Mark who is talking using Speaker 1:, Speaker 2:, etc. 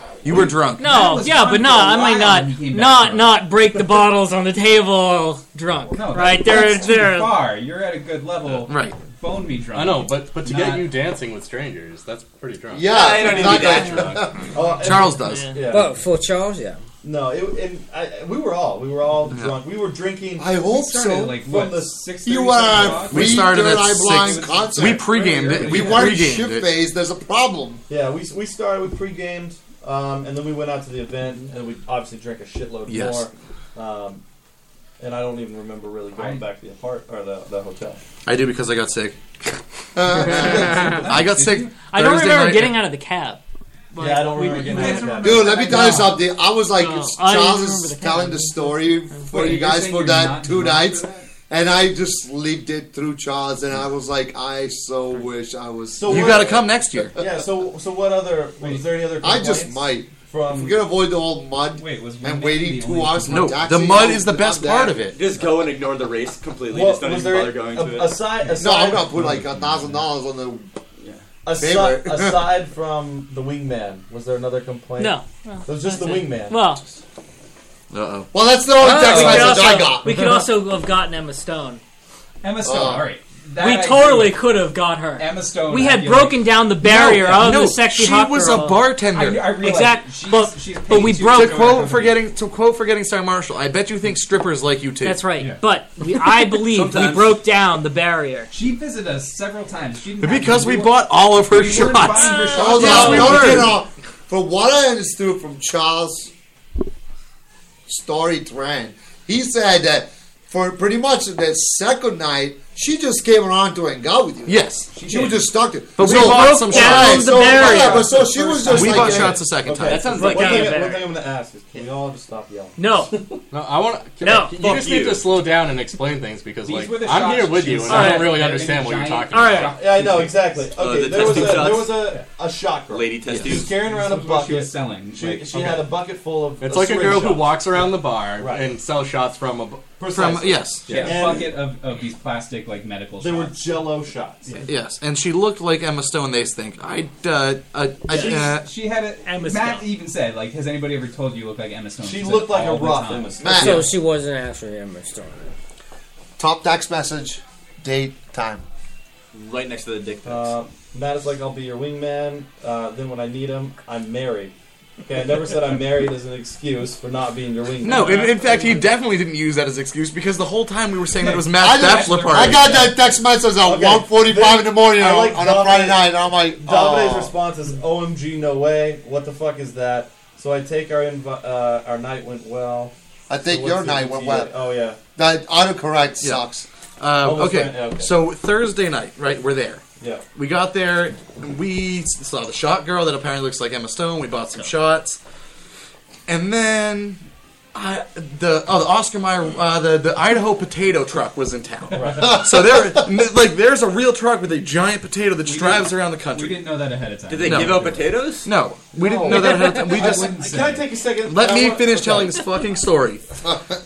Speaker 1: you were drunk.
Speaker 2: That
Speaker 3: No,
Speaker 2: was
Speaker 3: yeah,
Speaker 2: fun
Speaker 3: but
Speaker 2: for
Speaker 3: no,
Speaker 2: a
Speaker 3: I
Speaker 2: while
Speaker 3: might not,
Speaker 2: when he came back
Speaker 3: not,
Speaker 2: drunk.
Speaker 3: not break the bottles on the table drunk,
Speaker 2: No,
Speaker 3: right?
Speaker 2: that-
Speaker 3: There,
Speaker 2: that's too
Speaker 3: there.
Speaker 2: far. You're at a good level.
Speaker 1: Uh, Right.
Speaker 2: Phone me drunk.
Speaker 4: I know, but but to
Speaker 2: Nah.
Speaker 4: get you dancing with strangers, that's pretty drunk. Uh,
Speaker 5: Yeah,
Speaker 6: I don't even
Speaker 5: not
Speaker 6: need that
Speaker 5: gonna-
Speaker 6: drunk.
Speaker 7: Oh, and-
Speaker 1: Charles does.
Speaker 7: Yeah.
Speaker 8: But for Charles, yeah.
Speaker 7: No, it, and I, we were all we were all drunk. We were drinking.
Speaker 5: I hope
Speaker 2: Started
Speaker 5: so.
Speaker 2: at, like
Speaker 7: From
Speaker 2: what?
Speaker 7: the-
Speaker 2: six.
Speaker 5: You uh, are a
Speaker 1: We
Speaker 5: free
Speaker 1: started
Speaker 5: third
Speaker 1: at
Speaker 5: eye
Speaker 1: six.
Speaker 5: blind concert.
Speaker 1: We pre-gamed it. We
Speaker 5: you weren't
Speaker 1: pre-gamed
Speaker 5: shit
Speaker 1: it.
Speaker 5: faced. There's a problem.
Speaker 7: yeah, we, we started with pre-gamed, um, and then we went out to the event, and then we obviously drank a shitload
Speaker 1: Yes.
Speaker 7: more. Um, and I don't even remember really going
Speaker 2: I-
Speaker 7: back to the apart or the, the hotel.
Speaker 1: I do because I got sick.
Speaker 3: Uh,
Speaker 5: Uh,
Speaker 1: I got sick.
Speaker 3: I don't
Speaker 1: Thursday
Speaker 3: remember
Speaker 1: night.
Speaker 3: getting out of the cab. Like,
Speaker 7: yeah, I don't
Speaker 3: we-
Speaker 7: remember getting
Speaker 2: you
Speaker 7: out
Speaker 2: guys
Speaker 7: of that.
Speaker 2: remember-
Speaker 5: Dude, let me tell
Speaker 2: No.
Speaker 5: you something. I was like,
Speaker 3: No, I
Speaker 5: Charles
Speaker 3: remember
Speaker 5: is
Speaker 3: the
Speaker 5: telling the
Speaker 3: camera.
Speaker 5: story for
Speaker 2: Wait,
Speaker 5: you
Speaker 2: you're
Speaker 5: guys
Speaker 2: saying
Speaker 5: for
Speaker 2: you're
Speaker 5: that
Speaker 2: not
Speaker 5: two
Speaker 2: drunk
Speaker 5: nights,
Speaker 2: for that?
Speaker 5: and I just lived it through Charles, and I was like, I so wish I was.
Speaker 7: So
Speaker 1: You
Speaker 7: what-
Speaker 1: got to come next year.
Speaker 7: Yeah. So so what other was there any other?
Speaker 5: I just
Speaker 7: complaints
Speaker 5: might.
Speaker 7: from
Speaker 5: We're gonna avoid the old mud
Speaker 2: Wait, was
Speaker 5: and
Speaker 2: Wendy
Speaker 5: waiting
Speaker 2: the
Speaker 5: two
Speaker 2: only-
Speaker 5: hours. for a
Speaker 1: No,
Speaker 5: taxi.
Speaker 1: the mud
Speaker 5: No,
Speaker 1: is the
Speaker 5: I'm
Speaker 1: best
Speaker 5: not
Speaker 1: part
Speaker 5: that.
Speaker 1: of it.
Speaker 6: Just go and ignore the race completely.
Speaker 7: Well,
Speaker 6: just don't
Speaker 7: was
Speaker 6: even
Speaker 7: there
Speaker 6: bother going
Speaker 7: a-
Speaker 6: to it.
Speaker 7: aside
Speaker 5: No, I'm
Speaker 7: aside
Speaker 5: gonna put like a thousand dollars on the.
Speaker 7: aside,
Speaker 5: favorite.
Speaker 7: aside from the wingman. Was there another complaint?
Speaker 3: No,
Speaker 7: it was just the
Speaker 3: That's it.
Speaker 7: wingman.
Speaker 3: well,
Speaker 1: Uh oh.
Speaker 5: Well, that's the only
Speaker 3: we
Speaker 5: text
Speaker 3: could
Speaker 5: message
Speaker 3: also-
Speaker 5: I got.
Speaker 3: we could also have gotten Emma Stone.
Speaker 2: Emma Stone.
Speaker 5: Uh,
Speaker 2: all right. That
Speaker 3: We
Speaker 2: I
Speaker 3: totally
Speaker 2: agree.
Speaker 3: could have got her.
Speaker 2: Emma Stone.
Speaker 3: We
Speaker 2: I
Speaker 3: had
Speaker 2: feel like-
Speaker 3: broken down the barrier of
Speaker 1: no,
Speaker 3: the sexy
Speaker 1: she
Speaker 3: hot
Speaker 1: was
Speaker 3: girl.
Speaker 1: a bartender.
Speaker 2: I, I realize
Speaker 3: Exact-
Speaker 2: She's,
Speaker 3: but-
Speaker 2: she's
Speaker 3: but we
Speaker 2: paid
Speaker 3: broke-
Speaker 2: to
Speaker 1: to
Speaker 3: Don't
Speaker 1: quote forgetting to quote forgetting Sarah Marshall. I bet you think strippers like you too.
Speaker 3: That's right.
Speaker 2: Yeah.
Speaker 3: But we, I believe we
Speaker 6: Sometimes.
Speaker 3: broke down the barrier.
Speaker 2: She visited us several times. She didn't
Speaker 1: But
Speaker 2: have-
Speaker 1: because we bought all of her
Speaker 2: we weren't buying her
Speaker 1: shots.
Speaker 2: shots.
Speaker 5: Hold
Speaker 1: Yes,
Speaker 5: on,
Speaker 1: we
Speaker 5: no,
Speaker 1: were.
Speaker 5: no, no. From what I understood from Charles' story trend, he said that for pretty much the second night, she just came around to hang out with you.
Speaker 1: Yes,
Speaker 5: She was just stuck there.
Speaker 1: But we bought some
Speaker 3: down
Speaker 1: shots.
Speaker 3: the barrier.
Speaker 5: yeah, but so she was just
Speaker 1: We
Speaker 5: like,
Speaker 1: bought
Speaker 5: eh,
Speaker 1: shots a second time.
Speaker 7: Okay.
Speaker 3: That sounds
Speaker 7: One
Speaker 3: like kind
Speaker 7: thing,
Speaker 3: of
Speaker 7: one
Speaker 3: better.
Speaker 7: thing I'm gonna ask is, can we all just stop yelling?
Speaker 3: No,
Speaker 4: No, I want to.
Speaker 3: No.
Speaker 4: you
Speaker 6: Fuck
Speaker 4: just
Speaker 6: you.
Speaker 4: need to slow down and explain things because
Speaker 2: These
Speaker 4: like
Speaker 2: were the
Speaker 4: I'm
Speaker 2: shots
Speaker 4: here with
Speaker 2: she
Speaker 4: you
Speaker 2: was
Speaker 4: and I don't
Speaker 3: taking.
Speaker 4: really
Speaker 2: Alright.
Speaker 4: understand what you're
Speaker 2: Giant- Uh,
Speaker 4: talking
Speaker 3: Alright.
Speaker 4: about.
Speaker 7: Yeah, I know exactly. Okay,
Speaker 6: the
Speaker 7: there, was a,
Speaker 6: testing
Speaker 7: there
Speaker 6: shots.
Speaker 7: was a a shot girl.
Speaker 6: Lady test
Speaker 7: She was
Speaker 6: you.
Speaker 7: carrying around a
Speaker 2: This is what she was
Speaker 7: bucket.
Speaker 2: selling.
Speaker 7: She,
Speaker 2: Like,
Speaker 7: she
Speaker 2: okay.
Speaker 7: had a bucket full of.
Speaker 4: It's
Speaker 7: of
Speaker 4: like a
Speaker 7: syringe
Speaker 4: girl who
Speaker 7: shots.
Speaker 4: walks around the bar
Speaker 7: Right.
Speaker 4: and sells shots from a. b-
Speaker 1: From
Speaker 7: Precisely.
Speaker 1: yes,
Speaker 2: She had
Speaker 7: Yeah.
Speaker 2: a bucket of, of these plastic like medical
Speaker 7: They were
Speaker 2: shots.
Speaker 7: Jello shots.
Speaker 1: yes, and she looked like Emma Stone. They think I. Uh, I, I uh,
Speaker 2: She's- she had a
Speaker 3: Emma
Speaker 2: Matt
Speaker 3: Stone.
Speaker 2: even said like, has anybody ever told you you look like Emma Stone?
Speaker 7: She
Speaker 2: said
Speaker 7: looked like a
Speaker 2: all the
Speaker 7: rough
Speaker 2: time.
Speaker 7: Emma Stone.
Speaker 5: man,
Speaker 8: So she wasn't actually Emma Stone.
Speaker 5: top text message, date, time.
Speaker 6: Right next to the dick pics.
Speaker 7: Uh, Matt is like, I'll be your wingman. Uh, then when I need him, I'm married. Okay, I never said I'm married as an excuse for not being your wingman.
Speaker 1: no, in, in fact, he definitely didn't use that as excuse because the whole time we were saying that it was
Speaker 5: I
Speaker 1: Matt's
Speaker 5: just-
Speaker 1: bachelor party.
Speaker 5: I got that text message at
Speaker 7: Okay.
Speaker 5: 1.45 in the morning
Speaker 7: I
Speaker 5: on,
Speaker 7: like
Speaker 5: on a Friday
Speaker 7: Dominic's-
Speaker 5: night, and I'm like,
Speaker 7: Dominic's
Speaker 5: oh.
Speaker 7: response is, "OMG, no way! What the fuck is that?" So I take our invi- uh, our night went well.
Speaker 5: I think
Speaker 7: So
Speaker 5: your
Speaker 7: what's the
Speaker 5: night went
Speaker 7: DA?
Speaker 5: well.
Speaker 7: Oh yeah.
Speaker 5: That autocorrect
Speaker 1: Yeah.
Speaker 5: sucks.
Speaker 1: Um,
Speaker 7: Oh, that's
Speaker 1: okay.
Speaker 7: right. Yeah, okay.
Speaker 1: so Thursday night, right? We're there.
Speaker 7: Yeah.
Speaker 1: We got there. and We s- saw the shot girl that apparently looks like Emma Stone. We bought some shots, and then I, the oh the Oscar Mayer uh, the the Idaho potato truck was in town. so there, n- like, there's a real truck with a giant potato that just drives around the
Speaker 2: We
Speaker 1: country.
Speaker 2: didn't know that ahead of time.
Speaker 6: Did they
Speaker 1: No.
Speaker 6: give out potatoes?
Speaker 1: No, we didn't know that ahead of time. We
Speaker 2: I
Speaker 1: just
Speaker 2: wouldn't say.
Speaker 7: Can I take a second?
Speaker 1: let
Speaker 7: I
Speaker 1: me
Speaker 7: want-
Speaker 1: finish
Speaker 7: okay.
Speaker 1: telling this fucking story.